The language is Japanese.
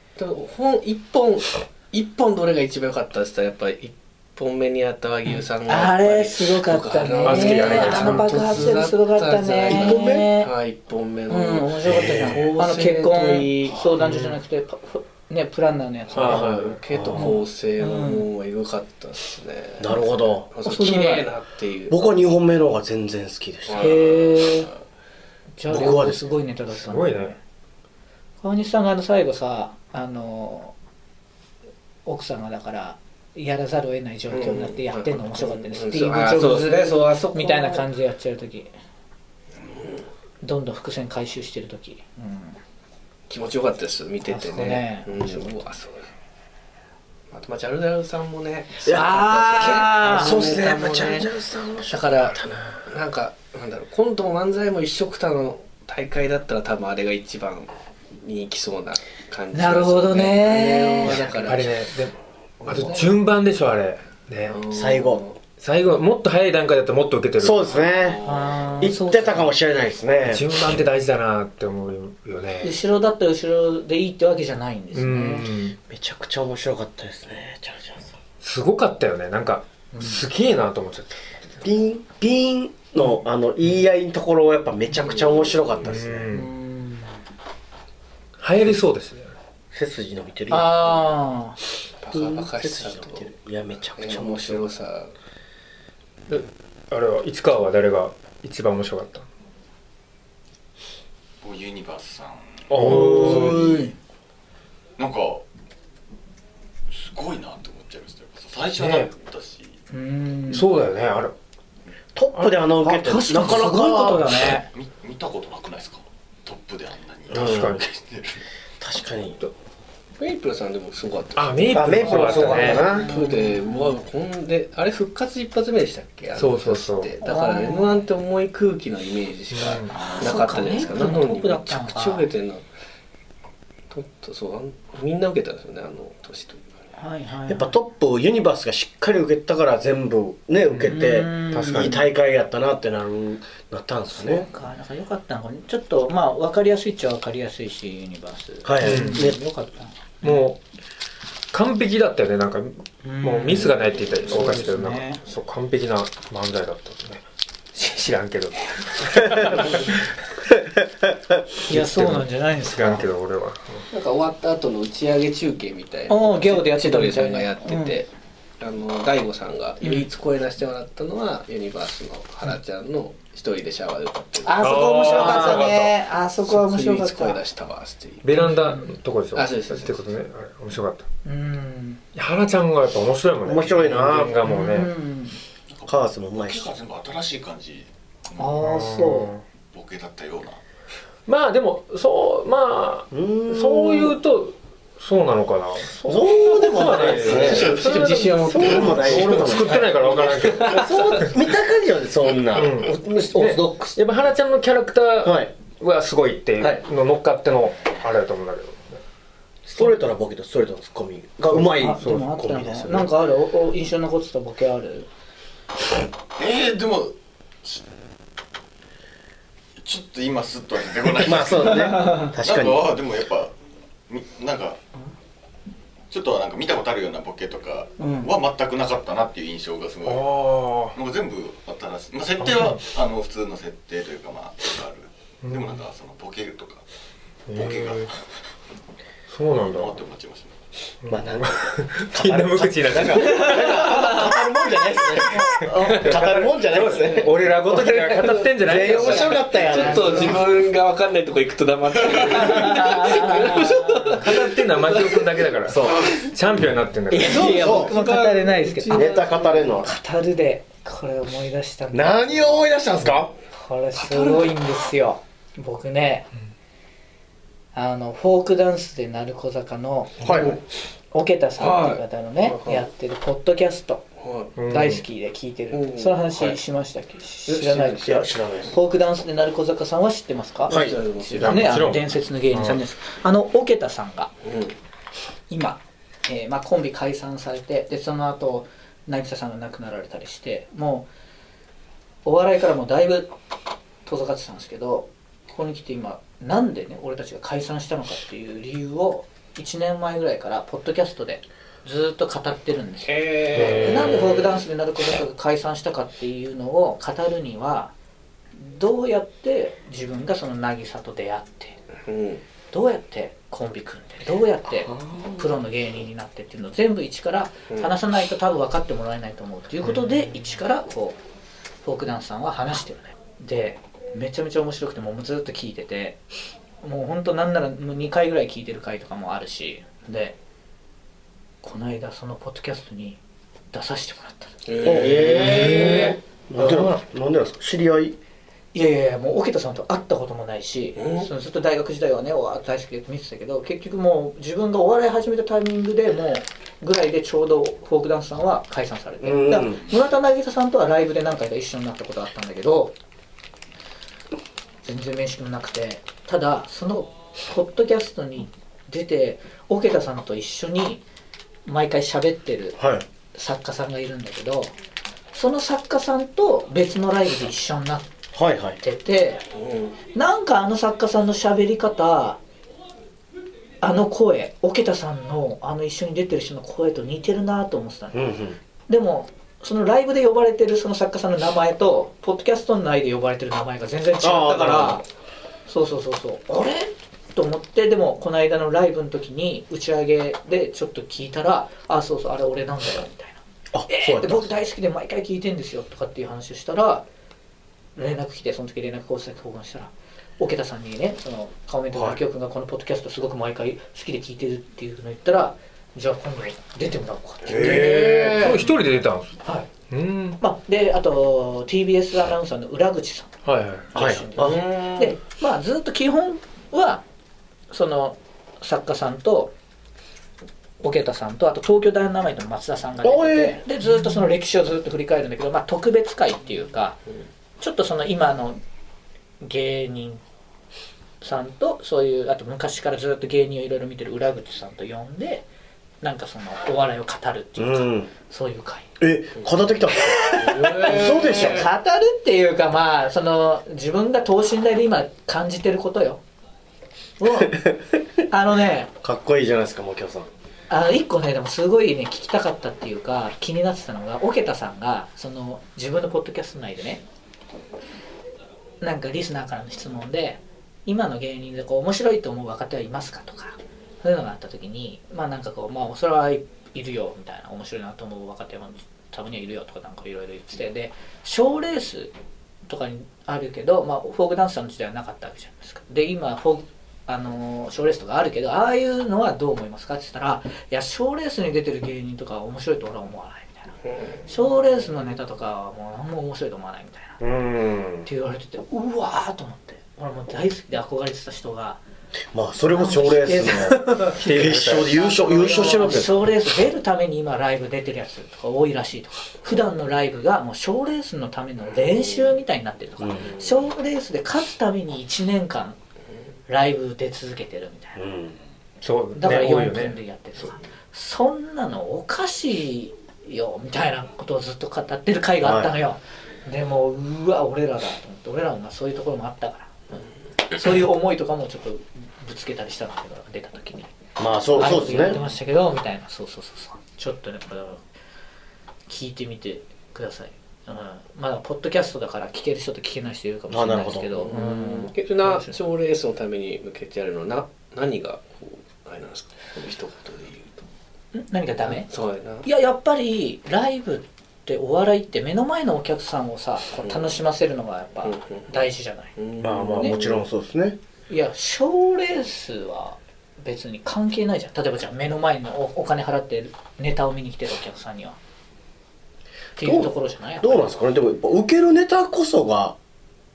でも本一本一本どれが一番良かったですかやっぱり一本目にあった和牛さんがやっぱありれすごかったね。僕あ好きだねあの爆発力すごかったね。一本目はい一本目うのん、面白かったじゃん。あの結婚相談所じゃなくて、パフね、プランナーのやつ。はいはい受けと構成はもうエグかったですねなるほど。その綺麗なっていう僕は二本目の方が全然好きでした。へえ。じゃあ、僕はですごいネタだったすねごいね川西さんがあの最後さあの奥様だからやらざるを得ない状況になってやってんの面白かったね、スティーブ・ジョブズ、みたいな感じでやっちゃう時どんどん伏線回収してる時、うん、気持ちよかったです見ててね、あそううんうわそうあとまあジャルジャルさんもねいやあそうっすねやっぱジャルジャだルさんもからなんかなんだろうコントも漫才も一緒くたの大会だったら多分あれが一番に行きそうな感じなるほどねあれはだからあれねでもあと順番でしょあれねうん最後最後もっと早い段階だったらもっと受けてるそうですねあー言ってたかもしれないですね順番って大事だなって思うよね後ろだったら後ろでいいってわけじゃないんですうね、んめちゃくちゃ面白かったですねチャルジャルさんすごかったよねなんかすげえなと思っちゃったピンピンのあの言い合いのところはやっぱめちゃくちゃ面白かったですね、うん流行りそうですね背筋伸びてるよああバカバカしさ背筋伸びとてるいやめちゃくちゃ面面白い白さであれは市川は誰が一番面白かったユニバースさんおなんかすごいなって思っちゃいましたよ最初はなかったし、うんそうだよねあれトップで穴を受け確てかにすごいことだねみ見たことなくないですかトップであんなに確かにしてる確かにメイプルさんでもすごかったあメイプあメイルプルもはそそううだだっったたねなプーでうわこんであれ復活一発目でしたっけあのそうそうそう人ってだからあー m 1って重い空気のイメージしかうんなかったじゃないですかあーなそうのかにトめちゃップだったのかくちゃ受けてんなとっとそうあんみんな受けたんですよねあの年というかねはいはいはいやっぱトップをユニバースがしっかり受けたから全部ね受けてうん確かにいい大会やったなってなるなったんですそうねかなんか良かったのかねちょっとまあ分かりやすいっちゃ分かりやすいしユニバースはい、うんね良かったもう完璧だったよねなんかもうミスがないって言ったらおかしいけどそうなんですかねそう完璧な漫才だったよねし知らんけどいやそうなんじゃないんです知らんかけど俺はなんか終わった後の打ち上げ中継みたいなおーゲオでやって千たみ鳥たさいなんがやってて、あの大悟さんが唯一声出してもらったのは、ユニバースの原ちゃんの「一人でシャワーで歌ってる」あそこ面白かったねあそこは面白かっ唯一声た出したわ」っていうベランダのとこでしょあそうですそうですってことねあれ面白かったうん原ちゃんがやっぱ面白いもんね面白いな人間がもううねんカースもうまいし結果全部新しい感じああそうボケだったようなまあでもそうまあうーんそう言うとそうなのかなそうでもないですねちょっと自信を持ってそうでもない俺も作ってないから分からんけどやそう見た感じはねそんな、うんオスオーソドックスっぱ原ちゃんのキャラクタはーいはすごいっていうの乗っかってのあれだと思うんだけどストレートなボケとストレートのツッコミがうまいあでもあっコたンビですのよなねんかあるおお印象に残ってたボケあるえー、でもしちょっと今スッとは出てこないまあそうだね確かになんかあーでもやっぱみなんかちょっとなんか見たことあるようなボケとかは全くなかったなっていう印象がすごい、あなんか全部新しい、まあ、設定はあの普通の設定というかまああるでもなんかそのボケとかボケがへ回ーってそうなんだ思っちゃいましたねまあなんかみんな無口だな語るもんじゃないですね語るもんじゃないですね俺らごときが語ってんじゃない全員面白かったやんちょっと自分が分かんないとこ行くと黙ってる語ってんのは牧くんだけだからそうチャンピオンになってんだからそういや僕も語れないですけどネタ語れるのは語るでこれ思い出したんだ何を思い出したんですかこれすごいんですよ僕ね、あのフォークダンスで鳴子坂のはい桶田さんっていう方のね、はいやってるポッドキャストうん大好きで聞いてる、うんそのは話いしましたっけ、知らないですいやよ知らないですフォークダンスで鳴子坂さんは知ってますか、はい知らんね、もあちろんの伝説の芸人さんです、あの桶田さんがうん今、えーまあ、コンビ解散されてでその後渚さんが亡くなられたりしてもうお笑いからもうだいぶ遠ざかってたんですけどここに来て今なんでね俺たちが解散したのかっていう理由を1年前ぐらいからポッドキャストでずっと語ってるんですよえなんでフォークダンスで鳴子坂が解散したかっていうのを語るにはどうやって自分がその渚と出会ってーうんどうやってコンビ組んでどうやってプロの芸人になってっていうのを全部一から話さないと多分分かってもらえないと思うっていうことで一からこうフォークダンスさんは話してるねでめちゃめちゃ面白くてもうずっと聞いててもうほんとなんならもう2回ぐらい聞いてる回とかもあるしでこの間そのポッドキャストに出させてもらったのええなんでなんなんでなんですか知り合いいやいやいやもう桶田さんと会ったこともないし、うんそのずっと大学時代はねわーっと大好きで見てたけど結局もう自分がお笑い始めたタイミングでもうぐらいでちょうどフォークダンスさんは解散されて、うんだから村田渚さんとはライブで何回か一緒になったことあったんだけど全然面識もなくてただそのポッドキャストに出て桶田さんと一緒に毎回喋ってるはい作家さんがいるんだけどその作家さんと別のライブで一緒になっはいはいててなんかあの作家さんの喋り方あの声桶田さんのあの一緒に出てる人の声と似てるなと思ってたのうんうんでもそのライブで呼ばれてるその作家さんの名前とポッドキャスト内で呼ばれてる名前が全然違ったあかーなるほらそうそうそうそうあれと思ってでもこの間のライブの時に打ち上げでちょっと聞いたら「あそうそうあれ俺なんだよ」みたいな。あえーそうやってっ僕大好きで毎回聞いてんですよとかっていう話をしたら連絡来てその時連絡交際交換したら桶田さんにねその顔面とか京君がこのポッドキャストすごく毎回好きで聞いてるっていうのを言ったらじゃあ今度出てもらおうかって言って、これ一人で出たんですはいうんまあ、であと TBS アナウンサーの裏口さんはいはいたはいあでまあずっと基本はその作家さんと桶田さんとあと東京ダイナマイトの松田さんが出ておてでずっとその歴史をずっと振り返るんだけど、まあ、特別会っていうかちょっとその今の芸人さんとそういうあと昔からずっと芸人をいろいろ見てる裏口さんと呼んでなんかそのお笑いを語るっていうか、うんそういう会。えこんな時だ嘘でしょ語るっていうかまあその自分が等身大で今感じてることよをあのねかっこいいじゃないですかもう今日さんあの一個ねでもすごいね聞きたかったっていうか気になってたのが桶田さんがその自分のポッドキャスト内でねなんかリスナーからの質問で今の芸人でこう面白いと思う若手はいますかとかそういうのがあった時にまあなんかこうまあそれはいいるよみたいな面白いなと思う若手もたまにはいるよとかなんかいろいろ言っててで賞ーレースとかにあるけど、まあ、フォークダンサーの時代はなかったわけじゃないですかで今フォークあのー賞ーレースとかあるけどああいうのはどう思いますかって言ったら「いや賞ーレースに出てる芸人とかは面白いと俺は思わない」みたいな「賞ーレースのネタとかはもう何も面白いと思わない」みたいなうんって言われててうわーと思って俺もう大好きで憧れてた人がまあそれこそ賞レースの決勝で優勝優勝してるわけです賞レース出るために今ライブ出てるやつとか多いらしいとか普段のライブがもう賞レースのための練習みたいになってるとか賞、レースで勝つために1年間ライブ出続けてるみたいなうんそうねだから多いよ4ね分でやってるとか、そんなのおかしいよみたいなことをずっと語ってる回があったのよ、でもうわ俺らだと思って俺らもまあそういうところもあったから、そういう思いとかもちょっとぶつけたりしたんだけど出た時にまあそうああいそこうとです言ってねましたけどみたいなそうそうそうそうちょっとねこれは聞いてみてください、うん、まだポッドキャストだから聞ける人と聞けない人いるかもしれないですけどあううんん結局な賞レースのために向けてやるのはな何がこうあれなんですかこの一言で言うと何かダメそうやないややっぱりライブってお笑いって目の前のお客さんをさこう楽しませるのがやっぱうん大事じゃないうんまあまあもちろんそうですねいや賞レースは別に関係ないじゃん例えばじゃあ目の前のおお金払ってネタを見に来てるお客さんにはっていうところじゃないどうなんですかねでもやっぱ受けるネタこそが